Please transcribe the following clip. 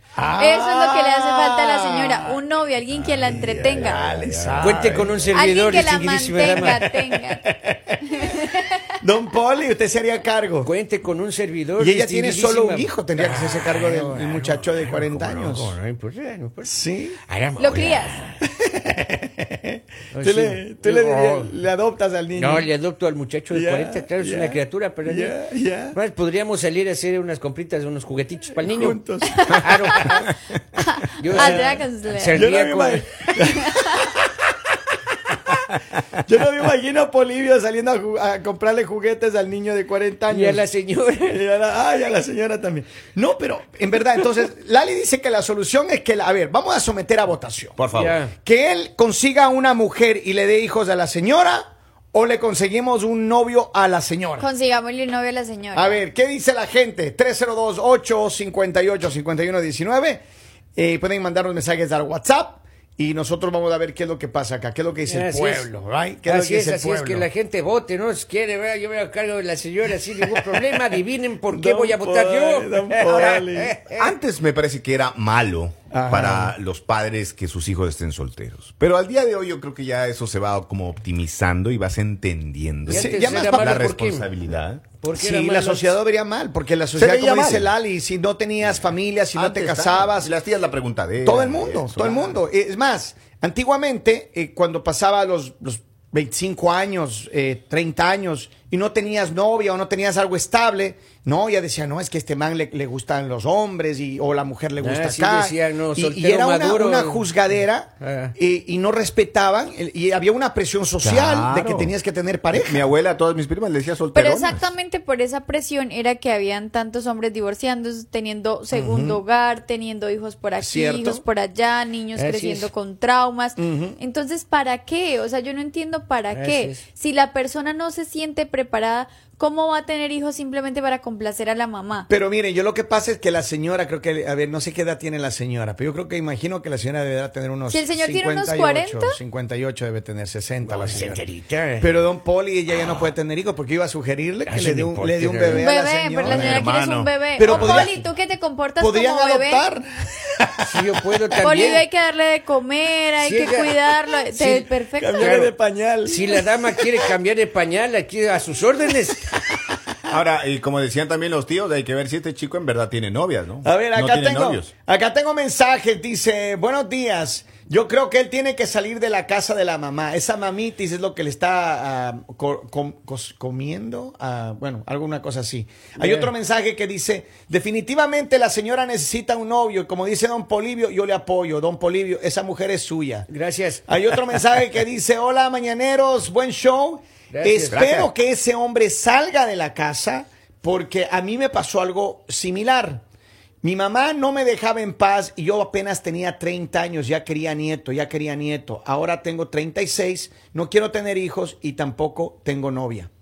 Ah. Eso es lo que le hace falta a la señora. Un novio, alguien que la entretenga. ay, ay. Cuente con un Alguien servidor que la distinguidísima dama. mantenga, tenga. Don Poli, usted se haría cargo. Cuente con un servidor. Y ella tiene solo un distinguidísima- hijo, tendría que hacerse cargo del Claro, del muchacho de claro, 40 cómo no, años. cómo no, no importa, no importa. Sí. Hagamos- Lo oiga, crías. Ay, Tú, sí. le, tú le, No. le adoptas al niño. No, le adopto al muchacho de Ya, 40, claro, es ya, una criatura, pero ya, ya, ya. Más, podríamos salir a hacer unas compritas, unos juguetitos para el niño. Juntos. Claro. Yo A eh, Dragon's Lair. se Yo no ría me con- imag- Yo no me imagino a Polivio saliendo a, ju- a comprarle juguetes al niño de 40 años. y a la señora. Y a la- ay, a la señora también. No, pero en verdad, entonces, Lali dice que la solución es que, la- a ver, vamos a someter a votación. Por favor. Ya. Que él consiga una mujer y le dé hijos a la señora o le conseguimos un novio a la señora. Consigámosle un novio a la señora. A ver, ¿qué dice la gente? 302-858-5119. Eh, pueden mandar los mensajes al WhatsApp y nosotros vamos a ver qué es lo que pasa acá, qué es lo que dice Así el pueblo, es. right? ¿Qué es lo así que es, dice el así es que pueblo? la gente vote, ¿no? Si quiere, ¿verdad? yo me hago cargo de la señora sin ningún problema. Adivinen por qué Don voy a votar Poli, yo. don Poli. Antes me parece que era malo Ajá. para los padres que sus hijos estén solteros. Pero al día de hoy yo creo que ya eso se va como optimizando y vas entendiendo Y Sí, antes ya más era papá- la malo, ¿por qué? responsabilidad. Porque era Sí, la malo. sociedad lo vería mal, porque la sociedad, veía como dice mal. Lali, si no tenías familia, si no te Antes, casabas, y las tías la preguntadera. Todo el mundo, eso, todo el ah. mundo. Eh, Es más, antiguamente, eh, cuando pasaba los, los 25 años, eh, 30 años, y no tenías novia o no tenías algo estable, no, ya decían, no, es que este man le, le gustan los hombres y, o la mujer le Ah, gusta sí acá. decían, no, y, y soltero, era una, maduro. una juzgadera Ah. eh, y no respetaban, el- y había una presión social de que Claro. tenías que tener pareja. Mi abuela a todas mis primas le decía soltero. Pero exactamente por esa presión era que habían tantos hombres divorciándose, teniendo segundo hogar, teniendo hijos por aquí, Cierto. hijos por allá, niños Así creciendo es. con traumas. Entonces, ¿para qué? O sea, yo no entiendo para Así qué. es. Si la persona no se siente preparada, ¿cómo va a tener hijos simplemente para complacer a la mamá? Pero miren, yo lo que pasa es que la señora, creo que, a ver, no sé qué edad tiene la señora, pero yo creo que imagino que la señora deberá tener unos. Si el señor tiene unos 40. 58 debe tener 60 la señora. Señorita. Pero don Poli, ella ya no puede tener hijos porque iba a sugerirle que Eso le dé no un, importa, le dé un ¿verdad? bebé, a la Bebé, señora. pero la señora quiere es un Hermano. bebé. Pero oh, podría- Poli, tú que te comportas como Podrían bebé. adoptar. si yo puedo Poli, también. hay que darle de comer, hay Sí, que ella- cuidarlo. Te- perfecto. Cambiarle de pañal. Si la dama quiere cambiar de pañal, aquí a sus órdenes. Ahora, y como decían también los tíos, hay que ver si este chico en verdad tiene novias, ¿no? A ver, No acá tiene tengo. novios. Acá tengo mensajes, dice, buenos días. Yo creo que él tiene que salir de la casa de la mamá. Esa mamitis es lo que le está ah, co- com- cos- comiendo. ah, bueno, alguna cosa así. Hay Bien. otro mensaje que dice, definitivamente la señora necesita un novio. Como dice don Polivio, yo le apoyo. Don Polivio, esa mujer es suya. Gracias. Hay otro mensaje que dice, hola mañaneros, buen show. Gracias. Espero Gracias. que ese hombre salga de la casa porque a mí me pasó algo similar. Mi mamá no me dejaba en paz y yo apenas tenía 30 años, ya quería nieto, ya quería nieto. Ahora tengo 36, no quiero tener hijos y tampoco tengo novia.